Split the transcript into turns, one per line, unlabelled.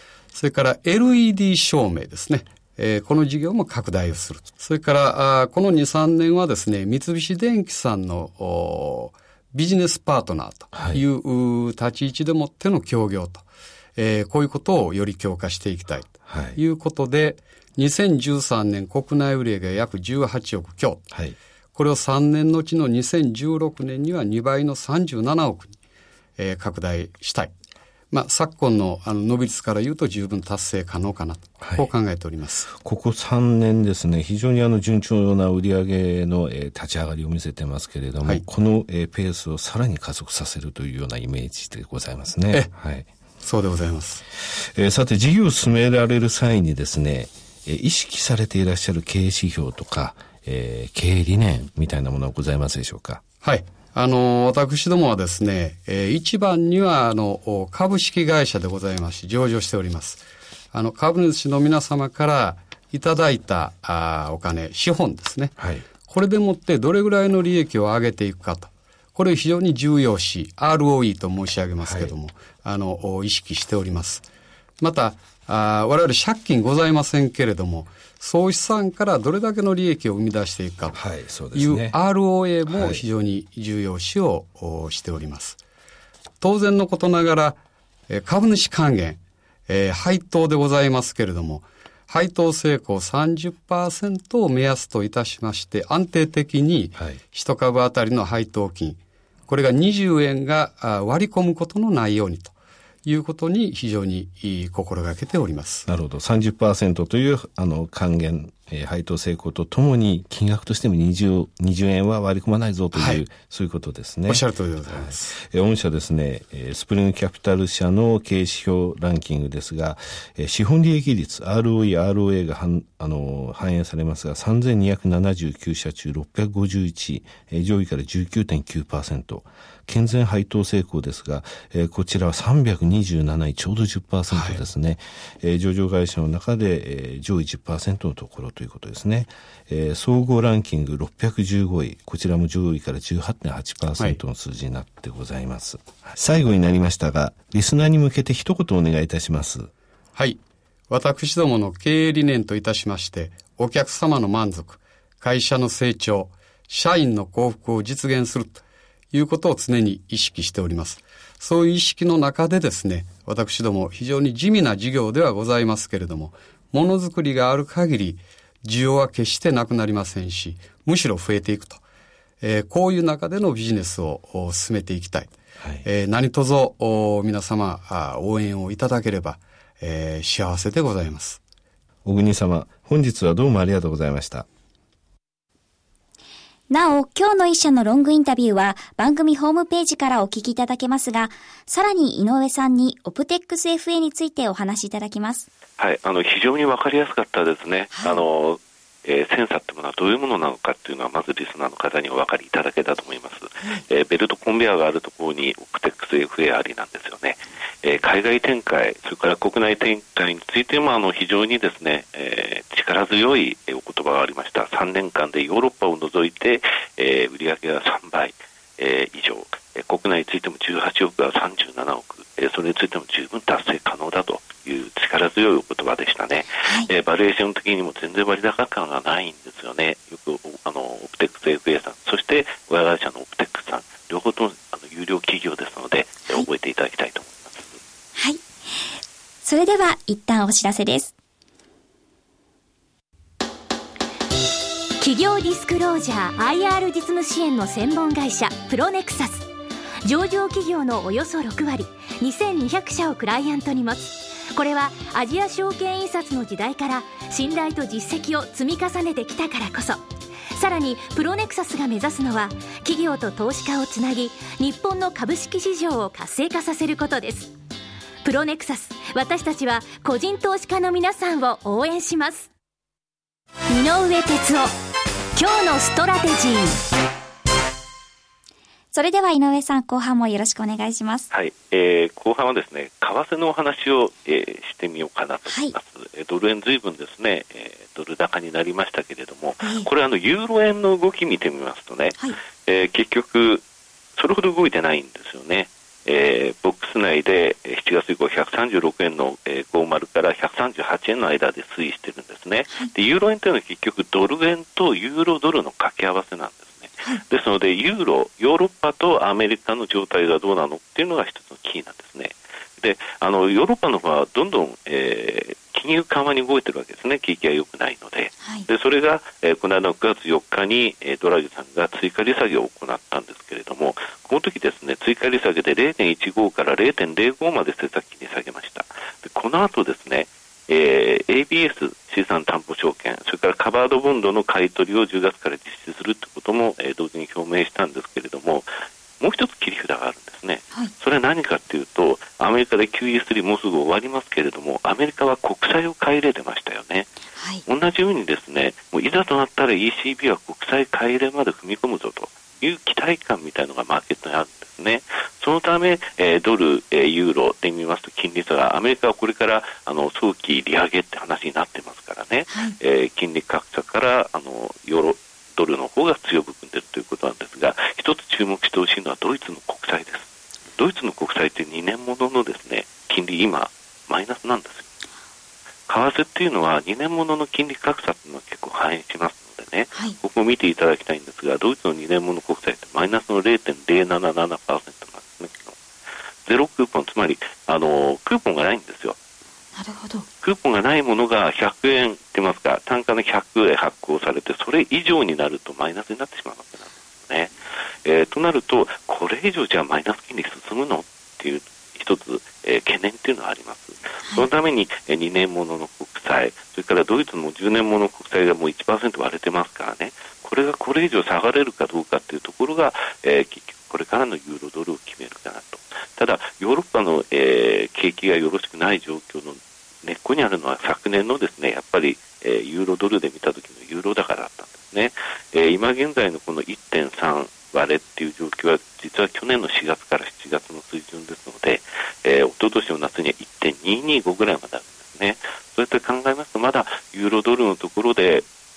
それから LED 照明ですね。えー、この事業も拡大をする。それから、あこの2、3年はですね、三菱電機さんのビジネスパートナーという、はい、立ち位置でもっての協業と、えー、こういうことをより強化していきたいということで、はい2013年国内売上が約18億強。はい、これを3年のうちの2016年には2倍の37億に、えー、拡大したい。まあ、昨今のあの伸び率から言うと十分達成可能かなと、はい、こう考えております。
ここ3年ですね、非常にあの順調な売上の、えー、立ち上がりを見せてますけれども、はい、この、えー、ペースをさらに加速させるというようなイメージでございますね。
はい。そうでございます。
えー、さて、事業を進められる際にですね、え意識されていらっしゃる経営指標とか、えー、経営理念みたいなものはございますでしょうか？
はい。あの、私どもはですね、えー、一番には、あの、株式会社でございますし、上場しております。あの、株主の皆様からいただいたあお金、資本ですね。はい。これでもってどれぐらいの利益を上げていくかと。これ非常に重要視、ROE と申し上げますけども、はい、あの、意識しております。また、あ我々借金ございませんけれども、総資産からどれだけの利益を生み出していくかという ROA も非常に重要視をしております。当然のことながら、株主還元、えー、配当でございますけれども、配当成功30%を目安といたしまして、安定的に1株当たりの配当金、これが20円が割り込むことのないようにということに非常に心がけております。
なるほど。30%というあの還元、えー、配当成功とともに金額としても 20, 20円は割り込まないぞという、はい、そういうことですね。
おっしゃる通りでございます。
はい、御社ですね、スプリングキャピタル社の経営指標ランキングですが、資本利益率、ROE、ROA がはあの反映されますが、3279社中651、上位から19.9%。健全配当成功ですが、えー、こちらは327位、ちょうど10%ですね。はい、えー、上場会社の中で、えー、上位10%のところということですね。えー、総合ランキング615位、こちらも上位から18.8%の数字になってございます。はい、最後になりましたが、リスナーに向けて一言お願いいたします。
はい。私どもの経営理念といたしまして、お客様の満足、会社の成長、社員の幸福を実現するということを常に意識しております。そういう意識の中でですね、私ども非常に地味な事業ではございますけれども、ものづくりがある限り、需要は決してなくなりませんし、むしろ増えていくと。えー、こういう中でのビジネスを進めていきたい。はい、えー、何卒皆様応援をいただければ、えー、幸せでございます。
小国様、本日はどうもありがとうございました。
なお、今日の一社のロングインタビューは番組ホームページからお聞きいただけますが、さらに井上さんにオプテックス FA についてお話しいただきます。
はい、あの、非常にわかりやすかったですね。はい、あの、えー、センサーってものはどういうものなのかっていうのはまずリスナーの方にお分かりいただけたと思います、えー、ベルトコンベヤーがあるところにオクテックス FA ありなんですよね、えー、海外展開それから国内展開についてもあの非常にですね、え、力強いお言葉がありました。3年間でヨーロッパを除いて、えー、売上が3倍、え、以上、国内についても18億が37億、えー、それについても十分達成可能だという力強いお言葉でしたね、はい、えー、バリエーション的にも全然割高感がないんですよね、よくあのオプテックス FA さん、そして親会社のオプテックスさん、両方ともあの有料企業ですので、はい、覚えていただきたいと思います。
はい。それでは一旦お知らせです。
企業ディスクロージャー IR 実務支援の専門会社プロネクサス上場企業のおよそ6割2200社をクライアントに持つ。これはアジア証券印刷の時代から信頼と実績を積み重ねてきたからこそ。さらにプロネクサスが目指すのは企業と投資家をつなぎ日本の株式市場を活性化させることです。プロネクサス私たちは個人投資家の皆さんを応援します。井上哲夫今日のストラテジー。
それでは井上さん、後半もよろしくお願いします。
はい、えー、後半はですね、為替のお話を、えー、してみようかなと思います。はい、ドル円ずいぶんですね、えー、ドル高になりましたけれども、はい、これあのユーロ円の動き見てみますとね、はい、えー、結局それほど動いてないんですよね。えー、ボックス内で7月以降136円の、えー、50から138円の間で推移してるんですね、でユーロ円というのは結局ドル円とユーロドルの掛け合わせなんですですので、ユーロ、ヨーロッパとアメリカの状態がどうなのっていうのが一つのキーなんですね。で、あの、ヨーロッパの方はどんどん、えー、金融緩和に動いてるわけですね、景気が良くないので、はい、でそれが、えー、この間の9月4日に、えー、ドラギさんが追加利下げを行ったんですけれども、この時ですね、追加利下げで0.15から0.05まで政策金に下げました。でこの後ですね、えー、ABS 資産担保証券、それからカバードボンドの買い取りを10月から実施するということも、えー、同時に表明したんですけれども、もう一つ切り札があるんですね、はい、それは何かというと、アメリカで QE3 もうすぐ終わりますけれども、アメリカは国債を買い入れてましたよね、はい、同じようにですねもういざとなったら ECB は国債買い入れまで踏み込むぞという期待感みたいなのがマーケットにあるんですね。そのため、えー、ドル、えー、ユーロで見ますと金利差がアメリカはこれからあの早期利上げって話になってますからね、はい、えー、金利格差からあのヨーロドルの方が強含んでいるということなんですが一つ注目してほしいのはドイツの国債です。ドイツの国債って2年もののですね金利今マイナスなんですよ。為替っていうのは2年ものの金利格差っていうのは結構反映しますでね、はい、ここを見ていただきたいんですが、ドイツの2年もの国債ってマイナスの0.077%なんですね、ゼロクーポン、つまり、あのクーポンがないんですよ。
なるほど。
クーポンがないものが100円ってますか、単価の100円発行されて、それ以上になるとマイナスになってしまうわけなんですね。えー、となると、これ以上じゃあマイナス金利進むのっていう一つ、えー、懸念っていうのはあります。そのために、えー、2年ものの国債、それからドイツも10年もの国債がもう1%割れてますからね、これがこれ以上下がれるかどうかっていうところが、えー、結局これからのユーロドルを決めるかなと。ただ、ヨーロッパの、えー、景気がよろしくない状況の根っこにあるのは昨年のですね、やっぱり、えー、ユーロドルで見た時のユーロ高だったんですね。えー、今現在のこの1.3割れっていう状況は実は去年の4月から7月の水準ですので、えー、一昨年の夏には1.225ぐらいまであるんですね。そうやって考えますと、まだユーロドルのところで、